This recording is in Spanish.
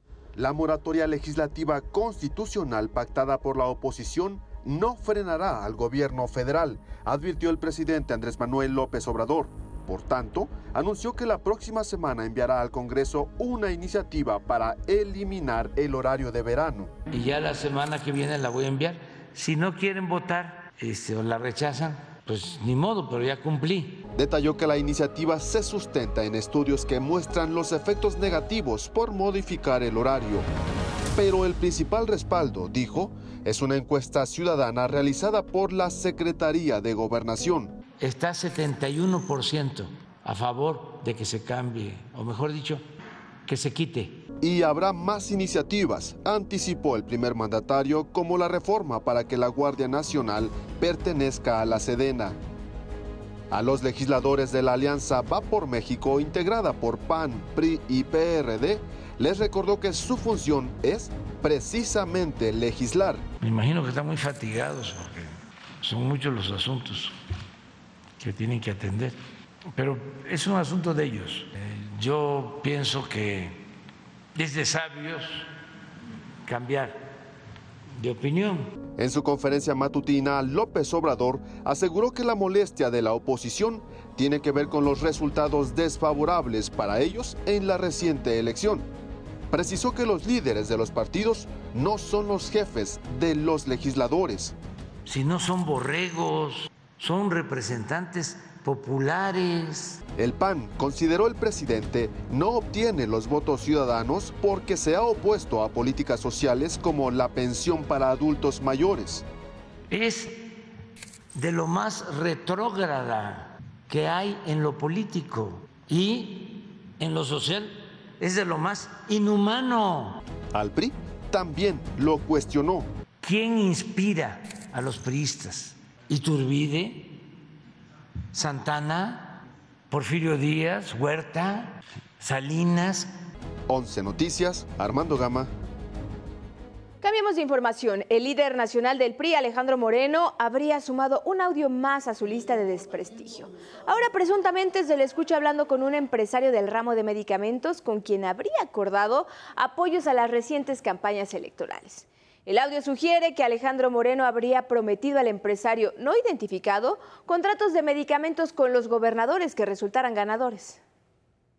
La moratoria legislativa constitucional pactada por la oposición no frenará al gobierno federal, advirtió el presidente Andrés Manuel López Obrador. Por tanto, anunció que la próxima semana enviará al Congreso una iniciativa para eliminar el horario de verano. Y ya la semana que viene la voy a enviar. Si no quieren votar este, o la rechazan, pues ni modo, pero ya cumplí. Detalló que la iniciativa se sustenta en estudios que muestran los efectos negativos por modificar el horario. Pero el principal respaldo, dijo, es una encuesta ciudadana realizada por la Secretaría de Gobernación está 71% a favor de que se cambie, o mejor dicho, que se quite. Y habrá más iniciativas, anticipó el primer mandatario, como la reforma para que la Guardia Nacional pertenezca a la Sedena. A los legisladores de la Alianza Va por México, integrada por PAN, PRI y PRD, les recordó que su función es precisamente legislar. Me imagino que están muy fatigados porque son muchos los asuntos que tienen que atender. Pero es un asunto de ellos. Eh, yo pienso que es de sabios cambiar de opinión. En su conferencia matutina, López Obrador aseguró que la molestia de la oposición tiene que ver con los resultados desfavorables para ellos en la reciente elección. Precisó que los líderes de los partidos no son los jefes de los legisladores. Si no son borregos, son representantes populares. El PAN consideró el presidente no obtiene los votos ciudadanos porque se ha opuesto a políticas sociales como la pensión para adultos mayores. Es de lo más retrógrada que hay en lo político y en lo social es de lo más inhumano. Al PRI también lo cuestionó. ¿Quién inspira a los priistas? ¿Iturbide? Santana, Porfirio Díaz, Huerta, Salinas. 11 Noticias, Armando Gama. Cambiemos de información. El líder nacional del PRI, Alejandro Moreno, habría sumado un audio más a su lista de desprestigio. Ahora presuntamente se le escucha hablando con un empresario del ramo de medicamentos con quien habría acordado apoyos a las recientes campañas electorales. El audio sugiere que Alejandro Moreno habría prometido al empresario no identificado contratos de medicamentos con los gobernadores que resultaran ganadores.